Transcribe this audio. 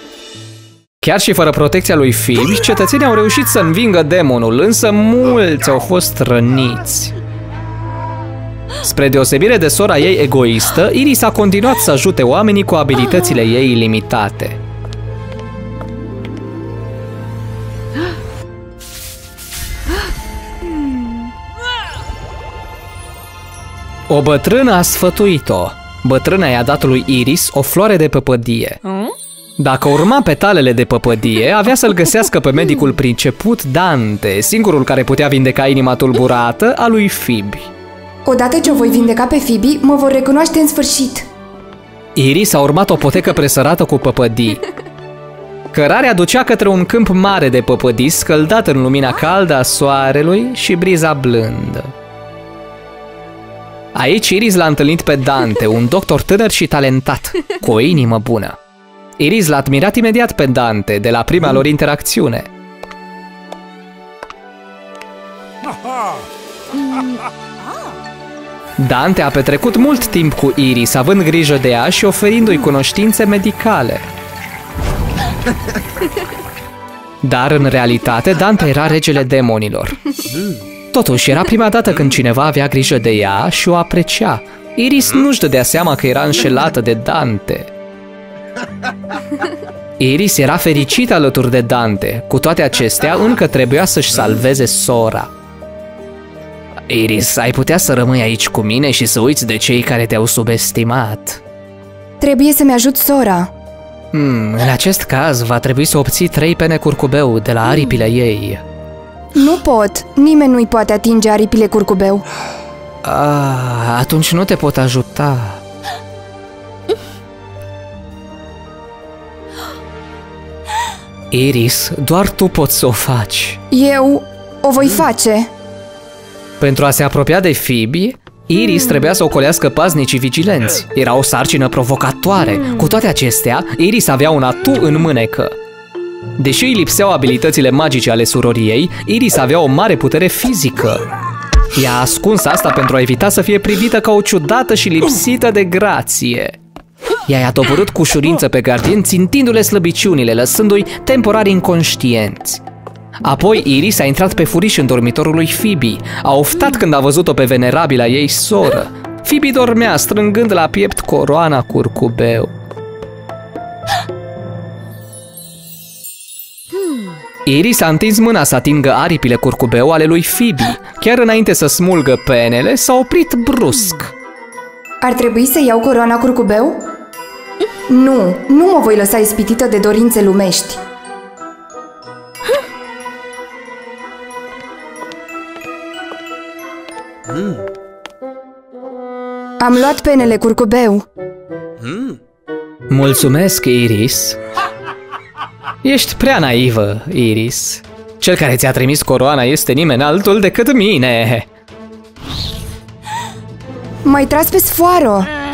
Chiar și fără protecția lui Fibi, cetățenii au reușit să învingă demonul, însă mulți au fost răniți. Spre deosebire de sora ei egoistă, Iris a continuat să ajute oamenii cu abilitățile ei limitate. O bătrână a sfătuit-o. Bătrâna i-a dat lui Iris o floare de păpădie. Dacă urma petalele de păpădie, avea să-l găsească pe medicul priceput Dante, singurul care putea vindeca inima tulburată a lui Fibi. Odată ce o voi vindeca pe Phoebe, mă vor recunoaște în sfârșit. Iris a urmat o potecă presărată cu păpădii. Cărarea ducea către un câmp mare de păpădii scăldat în lumina caldă a soarelui și briza blândă. Aici Iris l-a întâlnit pe Dante, un doctor tânăr și talentat, cu o inimă bună. Iris l-a admirat imediat pe Dante de la prima lor interacțiune. Dante a petrecut mult timp cu Iris, având grijă de ea și oferindu-i cunoștințe medicale. Dar, în realitate, Dante era regele demonilor. Totuși, era prima dată când cineva avea grijă de ea și o aprecia. Iris nu-și dădea seama că era înșelată de Dante. Iris era fericită alături de Dante. Cu toate acestea, încă trebuia să-și salveze sora. Iris, ai putea să rămâi aici cu mine și să uiți de cei care te-au subestimat. Trebuie să-mi ajut sora. Hmm, în acest caz, va trebui să obții trei pene curcubeu de la aripile ei. Nu pot. Nimeni nu-i poate atinge aripile curcubeu. Ah, atunci nu te pot ajuta. Iris, doar tu poți să o faci. Eu o voi face. Pentru a se apropia de Phoebe, Iris trebuia să ocolească paznicii vigilenți. Era o sarcină provocatoare. Cu toate acestea, Iris avea un atu în mânecă. Deși îi lipseau abilitățile magice ale suroriei, Iris avea o mare putere fizică. Ea a ascuns asta pentru a evita să fie privită ca o ciudată și lipsită de grație. Ea i-a doborât cu ușurință pe gardien, țintindu-le slăbiciunile, lăsându-i temporar inconștienți. Apoi Iris a intrat pe furiș în dormitorul lui Phoebe. A oftat când a văzut-o pe venerabila ei soră. Phoebe dormea, strângând la piept coroana curcubeu. Iris a întins mâna să atingă aripile curcubeu ale lui Phoebe. Chiar înainte să smulgă penele, s-a oprit brusc. Ar trebui să iau coroana curcubeu? Nu, nu mă voi lăsa ispitită de dorințe lumești. Am luat penele curcubeu. Mulțumesc, Iris. Ești prea naivă, Iris. Cel care ți-a trimis coroana este nimeni altul decât mine. M-ai tras pe sfoară.